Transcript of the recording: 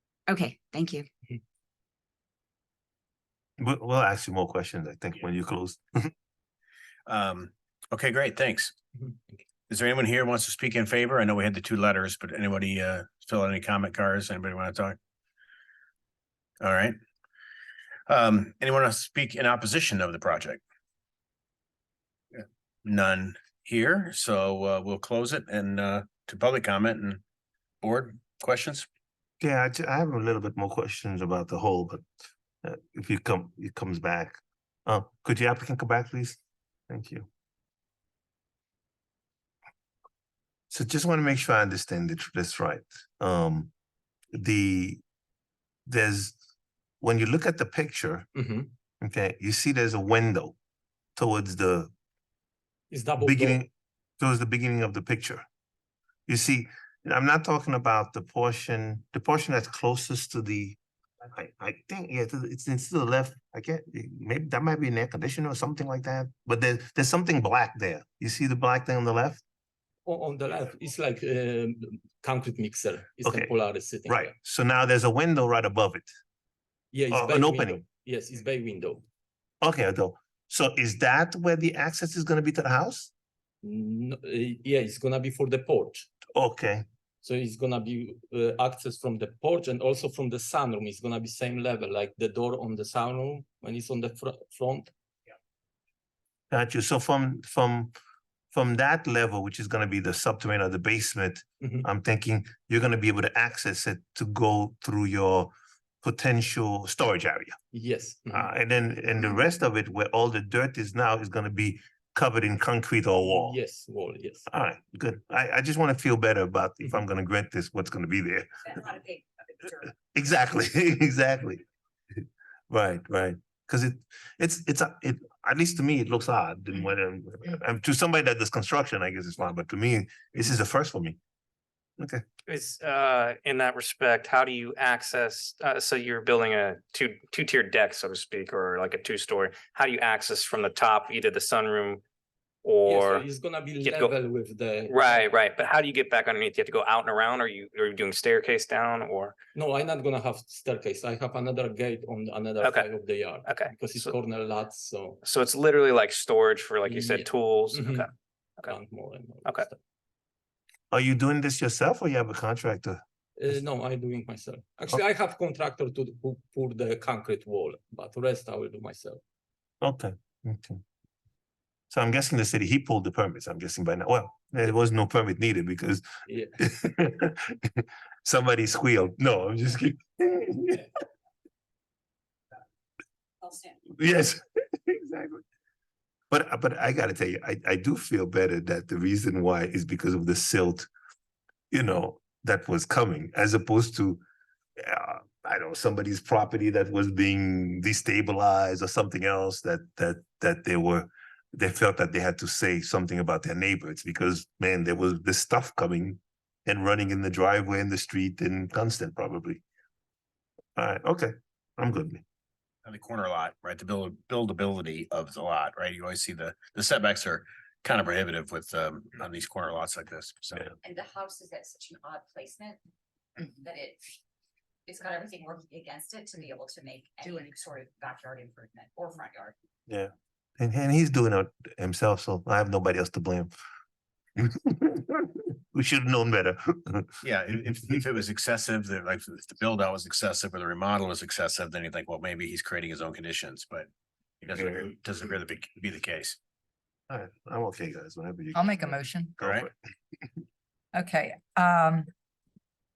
Okay, thank you. We'll, we'll ask you more questions, I think, when you close. Um, okay, great, thanks. Mhm. Is there anyone here who wants to speak in favor? I know we had the two letters, but anybody uh fill out any comment cards? Anybody want to talk? All right. Um, anyone else speak in opposition of the project? Yeah, None here, so uh we'll close it and uh to public comment and board questions? Yeah, I, ju- I have a little bit more questions about the whole, but uh, if you come, it comes back. Uh, could the applicant come back, please? Thank you. So just want to make sure I understand it, this right. Um, the, there's, when you look at the picture, Mhm. okay, you see there's a window towards the It's double. door. beginning towards the beginning of the picture. You see, and I'm not talking about the portion, the portion that's closest to the, I, I think, yeah, to the- it's, it's to the left. I can't, maybe that might be an air conditioner or something like that, but there, there's something black there. You see the black thing on the left? O- On the left, it's like um concrete mixer. It's a Okay. Polaris sitting. Right, there. so now there's a window right above it. Yeah, it's Uh, an bay window. opening. Yes, it's bay window. Okay, though, so is that where the access is gonna be to the house? No, uh, yeah, it's gonna be for the porch. Okay, So it's gonna be uh, access from the porch and also from the sunroom. It's gonna be same level, like the door on the sunroom when it's on the fr- front. got you. So from, from, from that level, which is gonna be the subterranean or the basement, Mhm. I'm thinking you're gonna be able to access it to go through your potential storage area. Yes. mhm. Uh, and then, and the rest of it where all the dirt is now is gonna be covered in concrete or wall. Yes, wall. Yes. All right, good. I, I just wanna feel better about if I'm gonna grant this, what's gonna be there. Exactly, exactly. Right, right. Cause it, it's, it's, a- it, at least to me, it looks odd. And when, I'm- I'm- to somebody that does construction, I guess it's fine, but to me, this is the first for me. Is uh in that respect, how do you access, uh so you're building a two two tiered deck, so to speak, or like a two story? How do you access from the top, either the sunroom? Yeah, so Or, it's gonna be you have to go- level with the right, right, but how do you get back underneath? You have to go out and around, or you are you doing staircase down or, No, I'm not gonna have staircase. I have another gate on another Okay. side of the yard okay. because it's So- corner lot, so So it's literally like storage for, like you Yeah. said, tools. Mhm. Okay, Okay. and more and more Okay. stuff. Are you doing this yourself or you have a contractor? Uh, no, I'm doing myself. Actually, Oh. I have contractor to who pour the concrete wall, but rest I will do myself. Okay, okay. So I'm guessing the city, he pulled the permits, I'm guessing by now, well, there was no permit needed because Yeah. somebody squealed, no, I'm just kidding. Yes, exactly. But, I- but I gotta tell you, I, I do feel better that the reason why is because of the silt, you know, that was coming, as opposed to, uh, I don't know, somebody's property that was being destabilized or something else that, that, that they were, they felt that they had to say something about their neighbors, because man, there was this stuff coming and running in the driveway and the street and constant probably. All right, okay, I'm good. on the corner lot, right? The build, buildability of the lot, right? You always see the, the setbacks are kind of prohibitive with, um, on these corner lots like this, so. Yeah. And the house is at such an odd placement that it, it's got everything working against it to be able to make any sort of backyard improvement or front yard. And, and he's doing it himself, so I have nobody else to blame. we should have known better. Yeah, i- if, if it was excessive, that like, if the build out was excessive or the remodel was excessive, then you think, well, maybe he's creating his own conditions, but Yeah. it doesn't, doesn't really be, be the case. All right, I'm okay, guys. Whenever you. I'll make a motion. Go for Alright. it. Okay, um.